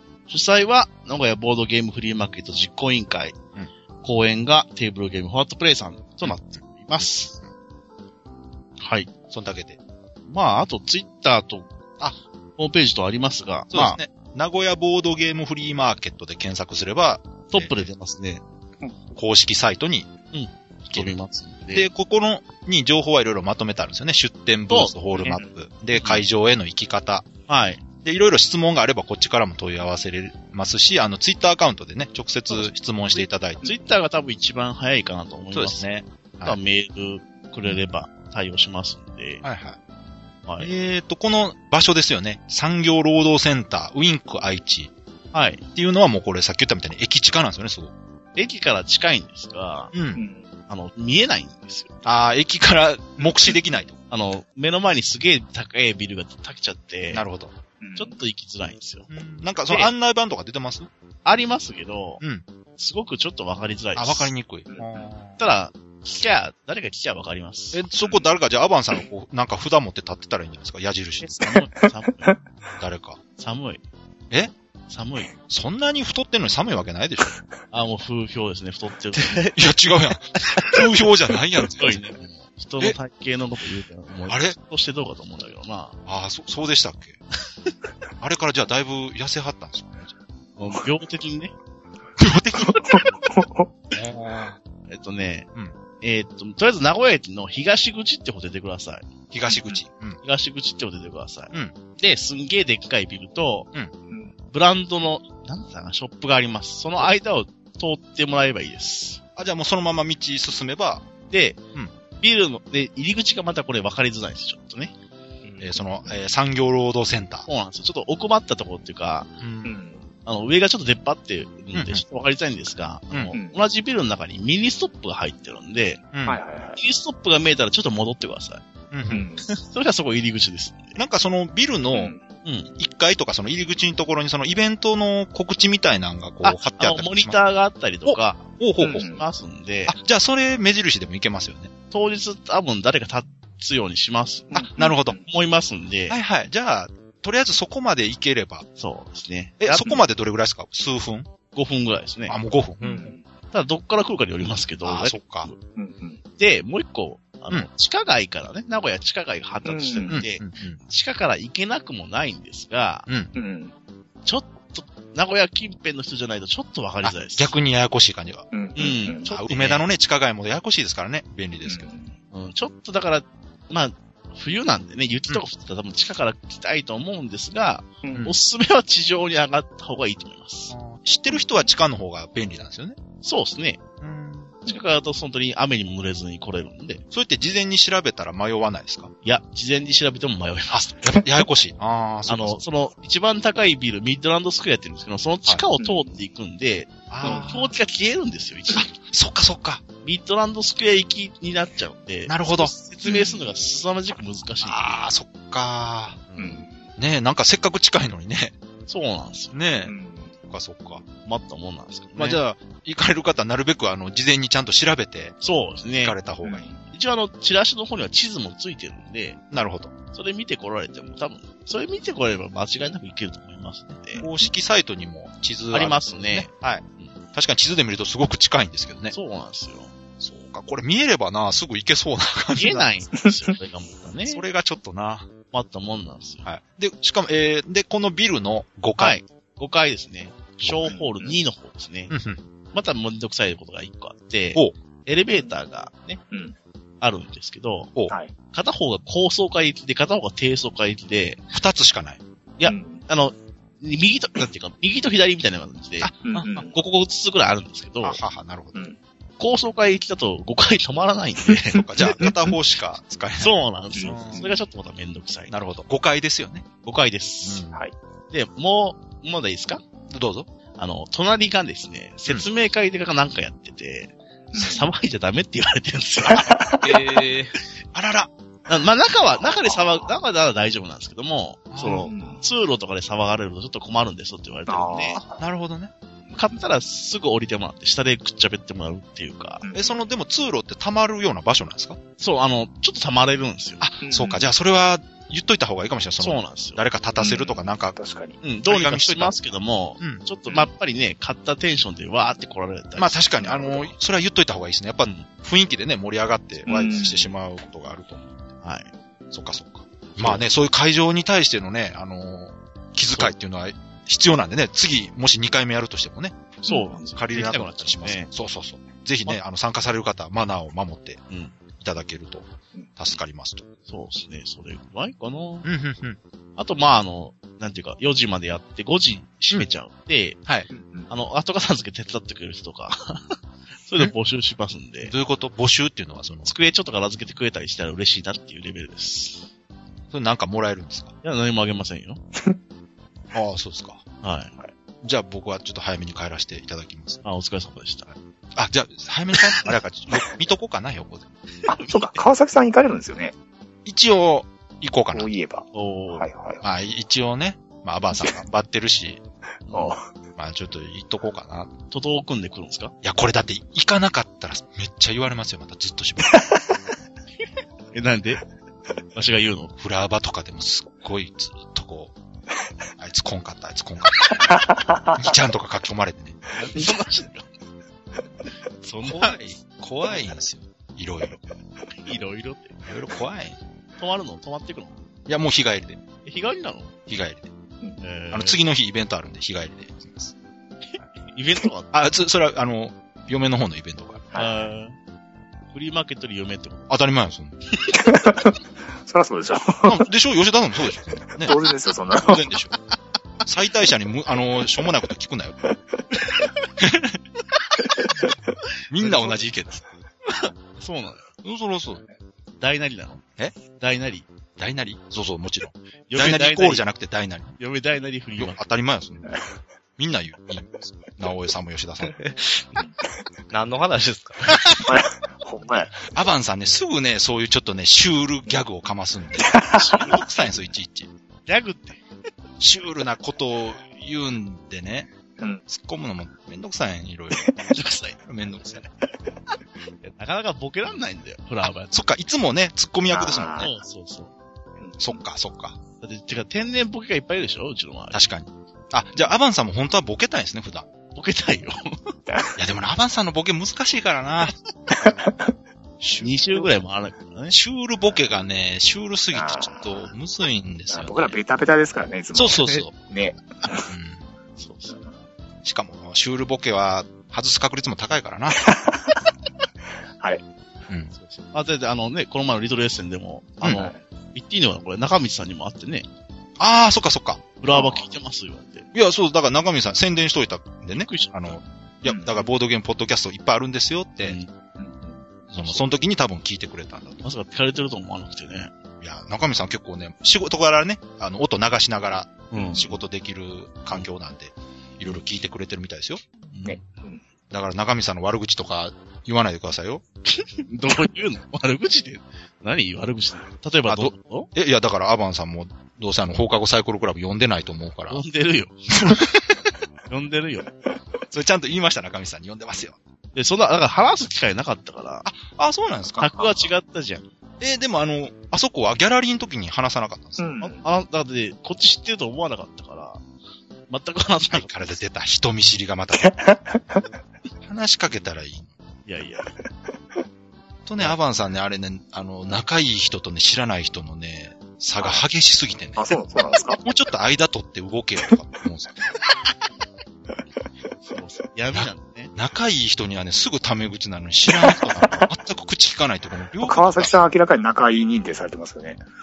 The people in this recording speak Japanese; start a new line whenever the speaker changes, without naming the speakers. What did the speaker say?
主催は名古屋ボードゲームフリーマーケット実行委員会、
うん
講演がテーブルゲームフォワットプレイさんとなっております、はい。
そんだけで。
まあ、あとツイッターと、
あ
ホームページとありますが、
そうで
ます
ね。名古屋ボードゲームフリーマーケットで検索すれば、
あ、トップで出ますね。
公式サイトに
飛びますんで。
で、ここの、に情報はいろいろまとめてあるんですよね。出店ブース、ホールマップ。で、会場への行き方。
はい。
で、いろいろ質問があれば、こっちからも問い合わせれますし、あの、ツイッターアカウントでね、直接質問していただいて。
ツイッターが多分一番早いかなと思います。
そうですね。
あとはメールくれれば対応しますんで。
はいはい。
はい。
えっ、と、この場所ですよね。産業労働センター、ウィンク愛知
はい。
っていうのはもうこれさっき言ったみたいに駅近なんですよね、すごく。
駅から近いんですが、
う。
うんん。
あの、見えないんですよ。
ああ、駅から 目視できないと。
あの、目の前にすげえ高いビルが建てちゃって、
なるほど。
うん
ちょっと行きづらいんですよ。
うんなんかその案内板とか出てます
ありますけど、
うん
すごくちょっとわかりづらいで
あ、
す。
わかり
に
にくい。
うん
あー
ただ、来ちゃ、誰か来ちゃわかります。
え、そこ誰か、じゃあアバンさんがこう、なんか札持って立ってたらいいんじゃないですか矢印
え。寒い、寒い、
誰か。
寒い。
え
寒い。
そんなに太ってんのに寒いわけないでしょ
あ、もう風評ですね、太ってる。
いや、違うやん。風評じゃないやん。
太い ね。人の体型のこと言うから、もう、
あれ
としてどうかと思うんだけどな。
ああ、そ、そうでしたっけあれからじゃあだいぶ痩せはったんですよね。
もう病的にね。
病的
えっとね、
うん
えーっと、とりあえず名古屋駅の東口って方出てください。
東口。うん。
東口って方出てください。
うん
で、すんげえでっかいビルと、
うん
ブランドの、なんだかな、ショップがあります。その間を通ってもらえばいいです。
あ、じゃあもうそのまま道進めば、
で、
うん
ビルの、で、入り口がまたこれ分かりづらいんです、ちょっとね。
えーその、えー産業労働センタ
そうなんですよ。ちょっと奥まったところっていうか、
ー。うん
うん。
あの、上がちょっと出っ張ってるん
うんう
で、
ん
ちょっと分かりづらいんですが、あの
うん
同じビルの中にミニストップが入ってるんで、
うん
はいはいはい。
ミニストップが見えたらちょっと戻ってください。
うんう
うんん。
それがそこ入り口ですんで。
なんかそのビル
う
の
ん
うん。
1階とかその入り口のところにそのイベントの告知みたいなのがこう
あ
貼っ、てあ
あ
っ
の、
たり
モ
し
ニ
ます。
ターがあったりとか、
ほうほうほう。
うん
ますんで、
あ、じゃあそれ目印でもいけますよね。
当日多分誰か立つようにします。
あ、なるほど。
うん
思いますんで、
はいはい。じゃあ、とりあえずそこまで行ければ。
そうですね。
え、
あ
そこまでどれぐらいですか数分
5分ぐらいですね
あ、。もう5
う
分。
ん。
ただどっから来るかによりますけど、
あー、そっか。
うんうん。
で、もう一個、あの、
うん
地下街からね、名古屋地下街が発達してるんで、
うん
地下から行けなくもないんですが、
うん。
ちょっと、名古屋近辺の人じゃないとちょっとわかり
あ
づらいです。
逆にややこしい感じが。
うん。
うんちょっ
あ
とね
梅田のね、地下街もややこしいですからね。便利ですけど。
うん、ちょっとだから、まあ、冬なんでね、雪とか降ってたら多分地下から来たいと思うんですが、
うん
おすすめは地上に上がった方がいいと思います。
知ってる人は地下の方が便利なんですよね。
そうですね。地下からだと本当に雨にも濡れずに来れるんで、
そうやって事前に調べたら迷わないです か
いや、事前に調べても迷います。
やややこしい。ああ、
あの、その、一番高いビル、ミッドランドスクエアって言うんですけど、その地下を通っていくんで、
あ
その表記が消えるんですよ、 一番。
そっかそっか。
ミッドランドスクエア行きになっちゃうんで、
なるほど
説明するのが凄まじく難しい。
ああ、そっか。
うん。
ねえ、なんかせっかく近いのにね。
そうなんですよ。
ね
う
え、
ん。
そっかそっか。
困ったもんなんですけど、ね。
まあじ
あ、
ゃあ、行かれる方はなるべくあの、事前にちゃんと調べて
そうですね
行か。れた方がいい。
一応あの、チラシの方には地図もついてるんで、
なるほど。
それ見てこられても、多分、それ見てこられれば間違いなく行けると思いますので、
公式サイトにも地図
ありますすね。。
はい。確かに地図で見るとすごく近いんですけどね。
そうなんですよ。
そうか。これ見えればな、すぐ行けそうな感じ
見えないんですよ、それがもうね。
それがちょっとな。
困ったもんなんですよ。
はい。で、しかも、えー、で、このビルの5
は
階。
い。5階ですね。小ホール2の方ですね。
うんうん
まためんどくさいことが1個あって
お、
エレベーターがね、
うん
あるんですけど、
はい。
片方が高層階行きで、片方が低層階行きで、
二つしかない。
い
や
うん。
あの、右と、なんていうか、右と左みたいな感じで、
あ
うん
あ
5個ずつぐらいあるんですけど
あ、はは、なるほど。
高層階行きだと5階止まらないんで、
そっか、じゃあ、片方しか使えな い。
そうなんですよ
う。ん
それがちょっとまためんどくさい。
なるほど。5階ですよね。
5階です。
はい。
で、もう、まだいいですか
どうぞ。
あの、隣がですね、説明会でなんかやってて、騒いじゃダメって言われてるんですよ。
えー、
あらら。
あまあ中は、中で騒ぐ、中なら大丈夫なんですけども、そ
うん
の、通路とかで騒がれるとちょっと困るんですよって言われてる
あ
なるほどね。
んで、買ったらすぐ降りてもらって、下でくっちゃべってもらうっていうか、
ー
え、その、でも通路って溜まるような場所なんですか
そう、あの、ちょっと溜まれるんですよ。あ、
うん
そうか、じゃあ、それは言っといた方がいいかもしれない。
そ
そうの、
なんですよ。
誰か立たせるとか、なんか、
確かに。
うん、どうにかしますけども、
うん。
ちょっと、まあ、やっぱりね、買ったテンションでわーって来られたり。
まあ確かに、あの、それは言っといた方がいいですね。やっぱ
うん
雰囲気でね、盛り上がって、
うん
ワイワイしてしまうことがあると思う。
はい。
そっかそっか。まあね、そういう会場に対してのね、あのー、気遣いっていうのは必要なんでね、次、もし2回目やるとしてもね、
そうなんですよ。
借りれなくな
で
った
き
りします。
ね。
そうそうそう。ぜひね、あの、参加される方はマナーを守って
うん
いただけると助かりますと。
そうですね。それぐらいかな。
うん、うん、うん。
あと、まあ、あの、なんていうか、4時までやって5時閉めちゃうんで、
はい。
うん
あの、後片付け手伝ってくれる人とか、 そういうの募集しますんで
ど、ういうこと募集っていうのは、その、
机ちょっと片付けてくれたりしたら嬉しいなっていうレベルです。
それなんかもらえるんですか
いや、何もあげませんよ。
ああ、そうですか。
はい。
じゃあ僕はちょっと早めに帰らせていただきます。
あ、お疲れ様でした。
あ、じゃあ、早め に帰って、あれやから、ちょっと見とこうかな、横で。
あ、そうか、川崎さん行かれるんですよね。
一応、行こうかな
そう。いえば。
おー。
はいはい。
まあ、一応ね、まあ、アバンさん頑張ってるし、
あ
まあ、ちょっと言っとこうかな。
徒党組んでくるんですか
いや、これだって、行かなかったらめっちゃ言われますよ、またずっとしばら
え、なんでわしが言うの
く。フラーバとかでもすっごいずっとこう、あいつこんかった、あいつこんかった。兄ちゃんとか書き込まれてね。
そんな話だよ。 そんな、
い、怖いんですよ。いろいろ。い
いろいろって。
ろいろ怖い。
泊まるの泊まっていくの
いや、もう日帰りで。
え、日帰りなの
日帰りで。
え
あの、。次の日イベントあるんで、日帰りで行きます。
イベントが
あ、つ、それは、あの、嫁の方のイベントがあ
あ
る。
っフリーマーケットに嫁ってこと
当たり前です よ。
そりゃそうでしょ。
なんでしょ吉田さんもそうでしょ。ね、
当然ですよ、そんな
当
の。
然でしょ。最大者にむ、あの、しょうもないこと聞くなよ。みんな同じ意見です。
そうなのよ。
うんそろそろ。
大なりなの
え
大なり。
大なりそうそう、もちろん。大なりイコールじゃなくて大なり。
嫁大なりフリー
よ
マーケ
当たり前ですね。みんな言う。いいです直江さんも吉田さんも。
何の話ですか
ほんまや。
アバンさんね、すぐね、そういうちょっとね、シュールギャグをかますんで。奥さんですよ、いちいち。
ット。ギャグって。
シュールなことを言うんでね。
うん
突っ込むのもめんどくさいん、いろい
めんどくさい。
ろ。めんどくさい。
なかなかボケらんないんだよ。フラーバー
そっか、いつもね、突っ込み役ですもん
あ
ね。
そうそうそう。
そっか、そっか。
だって、てか天然ボケがいっぱいいるでしょうちのは。
確かに。あ、じゃあ、アバンさんも本当はボケたいんですね、普段。
ボケたい よ。
いや、でもね、アバンさんのボケ難しいからな。
2週ぐらい回らないからね。
シュールボケがね、シュールすぎてちょっとむずいんですよ、ね。
僕らベタベタですからね、いつも。
そうそうそう。
う。ね。
う
そうそう。
ん、しかも、シュールボケは外す確率も高いからな。
はい。
うん。
そうそうあ、だってあのね、この前のリトルエッセンでも、あの、
うん
言っていいのかなこれ、中道さんにもあってね、
ああ、そっかそっか。
フラーバー聞いてますよって。
いや、そう、だから中身さん宣伝しといたんでね。
りした
あの、いや、だからボードゲーム、ポッドキャストいっぱいあるんですよって、
うん
うん
その、その時に多分聞いてくれたんだと。
まさか聞かれてるとも思わなくてね。
いや、中身さん結構ね、仕事からね、あの、音流しながら
うん
仕事できる環境なんで、いろいろ聞いてくれてるみたいですよ。
ね。
だから中身さんの悪口とか言わないでくださいよ。
どういうの悪口で何悪口で例えば
あ
ど
ど
う
え、いや、だからアバンさんも、どうせあの、放課後サイコロクラブ読んでないと思うから
呼、んで るよ。呼んでるよ。
それちゃんと言いました、中身さんに読んでますよ。
で、そんな、だから話す機会なかったから、
あ、そうなんですか。
格は違ったじゃん。
えーでもあの、あそこはギャラリーの時に話さなかったんですよ。
うん。
あ、あだって、こっち知ってると思わなかったから、全く話さな
は、
いかっ
から出てた、人見知りがまた。話しかけたらいい。
た。いやいや。
とね、アバンさんね、あれね、あの、仲いい人とね、知らない人のね、差が激しすぎてね、
あ、そう、そうなんですか
もうちょっと間取って動けよとか思うんですよ。
そうそう。闇なんだね。
仲いい人にはね、すぐタメ口なのに、知らない人なのに全く口聞かないとこの両方
川崎さん明らかに仲いい認定されてますよね。